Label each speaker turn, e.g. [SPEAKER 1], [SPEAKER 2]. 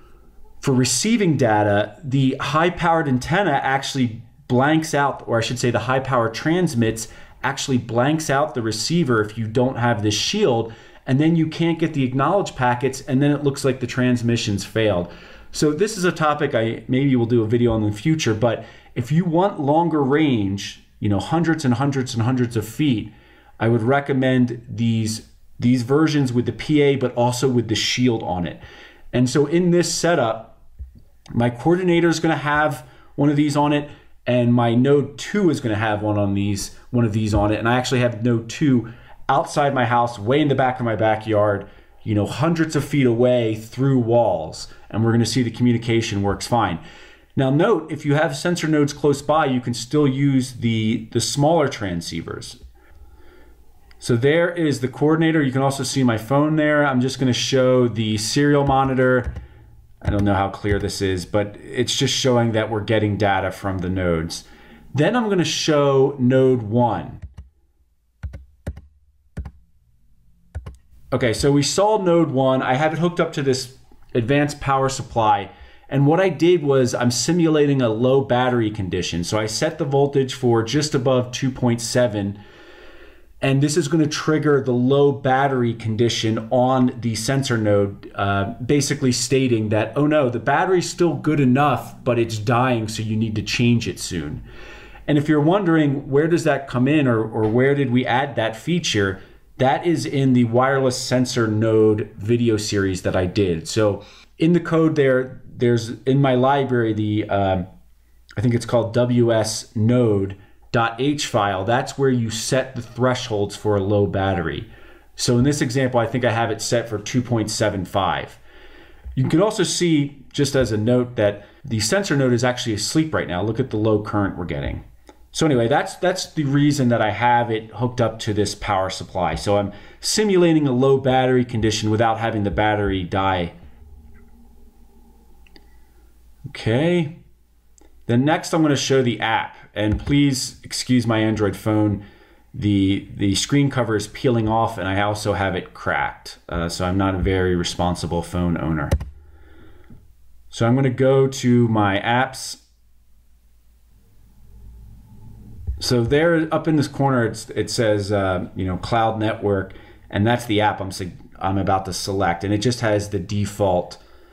[SPEAKER 1] for receiving data, the high powered antenna actually blanks out, or I should say, the high power transmits actually blanks out the receiver if you don't have this shield, and then you can't get the acknowledge packets, and then it looks like the transmissions failed. So this is a topic I maybe will do a video on in the future, but if you want longer range, you know, hundreds and hundreds and hundreds of feet, I would recommend these these versions with the PA, but also with the shield on it. And so in this setup, my coordinator is going to have one of these on it, and my Node 2 is going to have one on these, one of these on it. And I actually have Node 2 outside my house, way in the back of my backyard, you know, hundreds of feet away through walls. And we're going to see the communication works fine. Now note, if you have sensor nodes close by, you can still use the, the smaller transceivers. So there is the coordinator. You can also see my phone there. I'm just going to show the serial monitor I don't know how clear this is, but it's just showing that we're getting data from the nodes. Then I'm going to show node 1. Okay, so we saw node 1. I have it hooked up to this advanced power supply. And what I did was I'm simulating a low battery condition. So I set the voltage for just above 2.7 and this is going to trigger the low battery condition on the sensor node, uh, basically stating that, oh no, the battery's still good enough, but it's dying, so you need to change it soon. And if you're wondering where does that come in or, or where did we add that feature, that is in the wireless sensor node video series that I did. So in the code there, there's in my library the, uh, I think it's called WS node .h file, that's where you set the thresholds for a low battery. So in this example, I think I have it set for 2.75. You can also see, just as a note, that the sensor node is actually asleep right now. Look at the low current we're getting. So anyway, that's that's the reason that I have it hooked up to this power supply. So I'm simulating a low battery condition without having the battery die. Okay. Then next I'm going to show the app. And please excuse my Android phone. The, the screen cover is peeling off and I also have it cracked. Uh, so I'm not a very responsible phone owner. So I'm going to go to my apps. So there up in this corner, it says, uh, you know, cloud network, and that's the app I'm, I'm about to select. And it just has the default